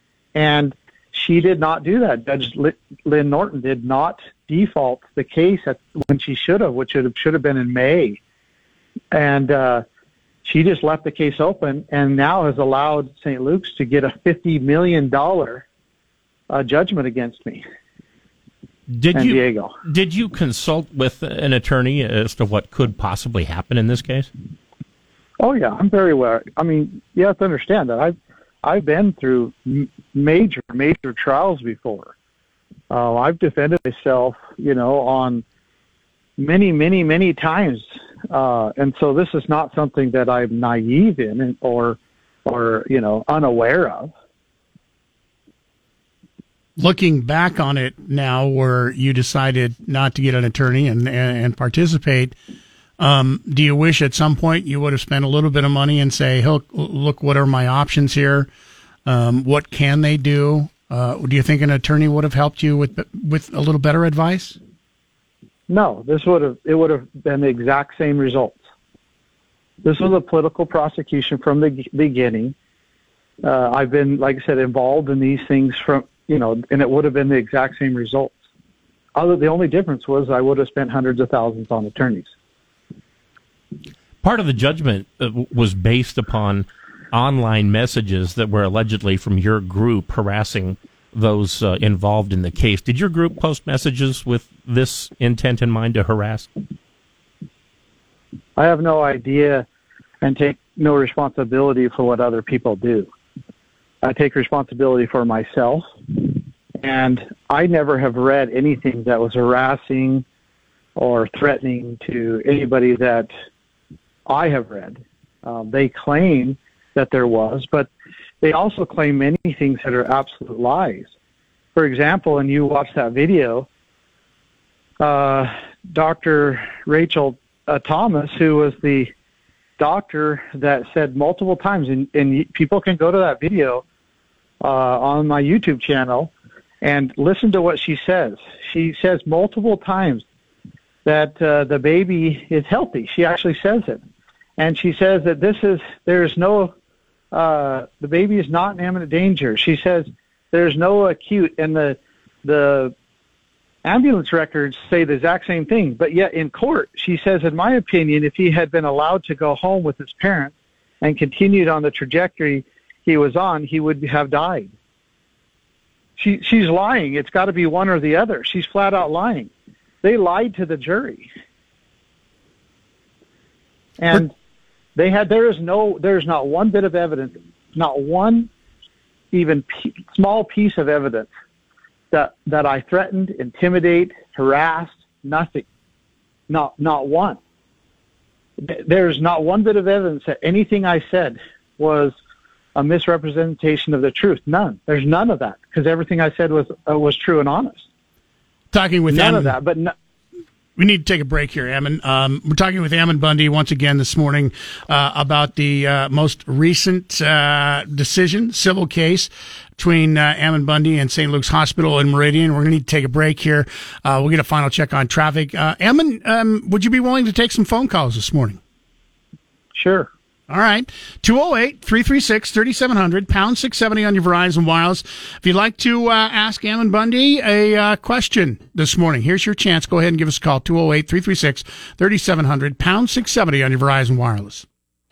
And she did not do that. Judge Lynn Norton did not default the case at, when she should have, which should have, should have been in May. And uh, she just left the case open and now has allowed St. Luke's to get a $50 million uh, judgment against me. Did San you Diego. did you consult with an attorney as to what could possibly happen in this case? Oh yeah, I'm very aware. I mean, you have to understand that I've I've been through major major trials before. Uh, I've defended myself, you know, on many many many times, uh, and so this is not something that I'm naive in or or you know unaware of. Looking back on it now, where you decided not to get an attorney and and, and participate, um, do you wish at some point you would have spent a little bit of money and say, "Look, look, what are my options here? Um, what can they do?" Uh, do you think an attorney would have helped you with with a little better advice? No, this would have it would have been the exact same results. This was a political prosecution from the beginning. Uh, I've been, like I said, involved in these things from you know, and it would have been the exact same results. Other, the only difference was I would have spent hundreds of thousands on attorneys. Part of the judgment uh, was based upon online messages that were allegedly from your group harassing those uh, involved in the case. Did your group post messages with this intent in mind to harass? I have no idea and take no responsibility for what other people do. I take responsibility for myself, and I never have read anything that was harassing or threatening to anybody that I have read. Um, they claim that there was, but they also claim many things that are absolute lies. For example, and you watch that video, uh, Dr. Rachel uh, Thomas, who was the doctor that said multiple times, and, and people can go to that video uh, on my YouTube channel and listen to what she says. She says multiple times that uh, the baby is healthy. She actually says it, and she says that this is there's no uh, the baby is not in imminent danger. She says there's no acute, and the the ambulance records say the exact same thing. But yet in court, she says, in my opinion, if he had been allowed to go home with his parents and continued on the trajectory he was on, he would have died. She she's lying. It's got to be one or the other. She's flat out lying. They lied to the jury. And they had there is no there is not one bit of evidence, not one even p- small piece of evidence that that I threatened, intimidate, harassed, nothing. Not not one. There's not one bit of evidence that anything I said was a misrepresentation of the truth. None. There's none of that because everything I said was uh, was true and honest. Talking with none of that, but no, we need to take a break here, Ammon. Um, we're talking with Ammon Bundy once again this morning uh, about the uh, most recent uh, decision, civil case between uh, Ammon Bundy and St. Luke's Hospital in Meridian. We're going to need to take a break here. Uh, we'll get a final check on traffic. Uh, Ammon, um, would you be willing to take some phone calls this morning? Sure. All right. 208 336 3700, pound 670 on your Verizon Wireless. If you'd like to uh, ask Ammon Bundy a uh, question this morning, here's your chance. Go ahead and give us a call 208 336 3700, pound 670 on your Verizon Wireless.